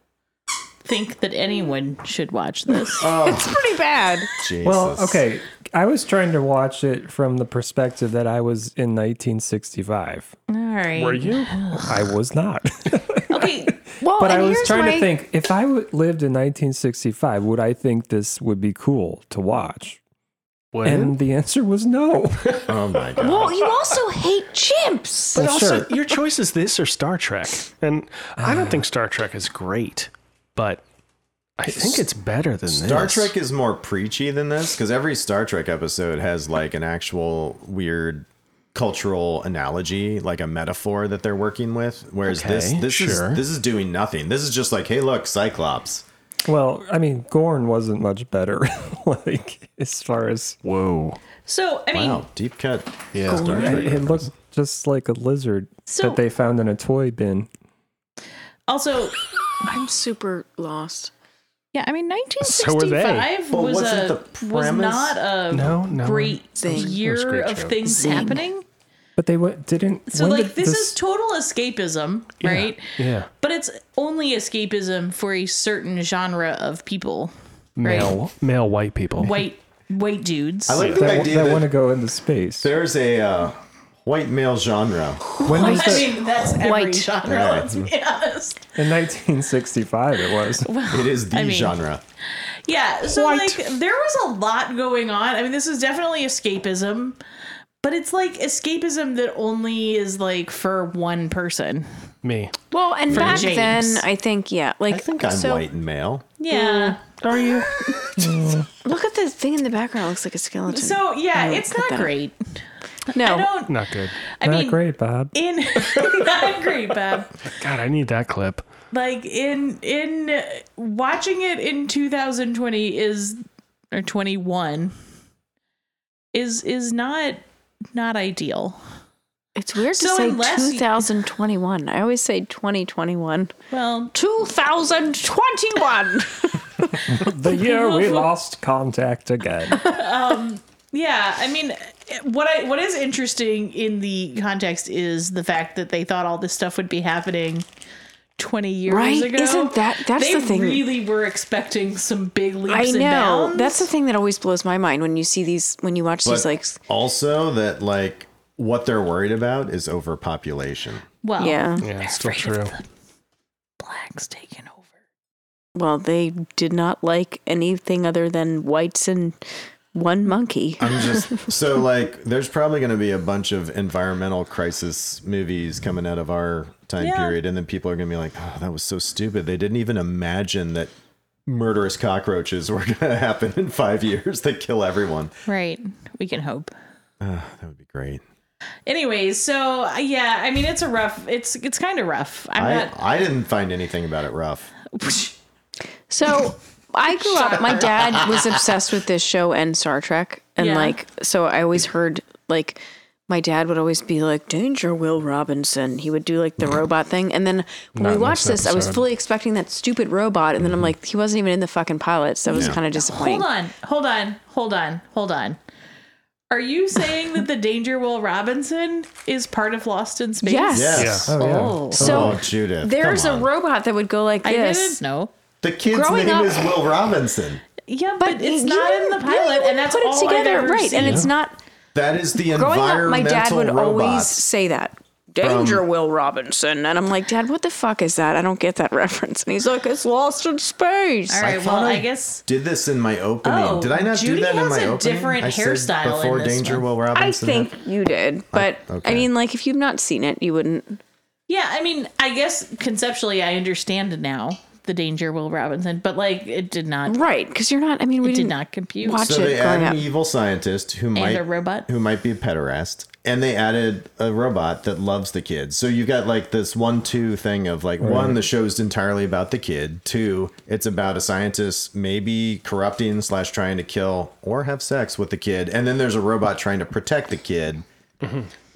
think that anyone should watch this. It's pretty bad. Jesus. Well, okay. I was trying to watch it from the perspective that I was in 1965. All right. Were you? I was not. Okay. Well, but and I was here's trying my, to think if I w- lived in 1965, would I think this would be cool to watch? What? And the answer was no. Oh my god. Well, you also hate chimps. but Well, also, sure. your choices this or Star Trek, and I don't think Star Trek is great, but I think it's better than Star this. Trek is more preachy than this because every Star Trek episode has like an actual weird cultural analogy, like a metaphor that they're working with. Whereas this, Okay, this sure. is this is doing nothing. This is just like, hey, look, Cyclops. well, I mean, Gorn wasn't much better, like as far as Whoa. So I mean, Wow, deep cut. Yeah. Star Trek. it looked just like a lizard So- that they found in a toy bin. also, I'm super lost. yeah, I mean, So were they. 1965 But was wasn't a the was premise- not a No, no. great Zing. It was a year great of joke. things Zing. happening. But they w- didn't. So when like did this, is total escapism, right? Yeah. But it's only escapism for a certain genre of people, right? Male, male white people. White white dudes. I like the that, idea that that want to go into space. there's a uh, white male genre. When was I that? mean, that's every White. genre. Let's be honest. In 1965, it was. It is the I mean- genre. Yeah. So like, there was a lot going on. I mean, this is definitely escapism, but it's like escapism that only is like for one person. Me. Well, and back James. then, I think yeah, like I think I'm so. white and male. Yeah. Are you? Look at the thing in the background; it looks like a skeleton. Mm. So yeah, Oh, it's cut not that Oh, out. great. no, I don't. Not good. I Not mean, great, Bob. in not great, Bob. God, I need that clip. like in in uh, watching it in 2020 is or 21 is is not not ideal it's weird to So say unless you- 2021. I always say 2021. well 2021. The year we lost contact again. yeah i mean what i what is interesting in the context is the fact that they thought all this stuff would be happening 20 years Right? ago Isn't that- that's they the thing. really were expecting some big leaps I and know. bounds That's the thing that always blows my mind when you see these, when you watch these, like, s- also that like what they're worried about is overpopulation. well yeah. Yeah, it's still true. blacks taken over Well, they did not like anything other than whites and one monkey. I'm just so like there's probably going to be a bunch of environmental crisis movies coming out of our time Yeah. period, and then people are going to be like, "Oh, that was so stupid. They didn't even imagine that." Murderous cockroaches were going to happen in five years that kill everyone. right we can hope That would be great. Anyways, so uh, yeah, I mean it's a rough. It's it's kind of rough. I'm I, not. I didn't find anything about it rough. So I grew up. My dad was obsessed with this show and Star Trek, and Yeah. like, so I always heard like my dad would always be like, "Danger, Will Robinson." He would do like the robot thing, and then when Not we in watched this this, I was episode. Mm-hmm. fully expecting that stupid robot, and then I'm like, he wasn't even in the fucking pilot, so it was Yeah. kind of disappointing. Hold on, hold on, hold on, hold on. Are you saying that the Danger Will Robinson is part of Lost in Space? Yes. Yes. Oh, yeah. Oh, So oh, Judith. There's come a on. robot that would go like I this. didn't know. The kid's growing name up- is Will Robinson. Yeah, but, it's you not in the didn't- pilot, yeah, you and that's put it all together, I've ever right? seen. And it's not That is the growing up. environmental My dad would robot. always say that. Danger, Will Robinson, and I'm like, Dad, what the fuck is that? I don't get that reference. And he's like, It's lost in space. all right. thought Well, I- I guess did this in my opening. Oh, Did I not Judy do that in has my a opening? different I said hairstyle in before this Danger one. Will I Robinson. think you did, but okay. I mean, like, if you've not seen it, you wouldn't. yeah. I mean, I guess conceptually, I understand now the danger, Will Robinson, but like it did not. Right, because you're not. I mean, we it did didn't not compute. watch so it they growing add up. an evil scientist who might a robot. who might be a pederast, and they added a robot that loves the kids. So you've got like this one-two thing of like one, the show's entirely about the kid. Two, it's about a scientist maybe corrupting slash trying to kill or have sex with the kid, and then there's a robot trying to protect the kid.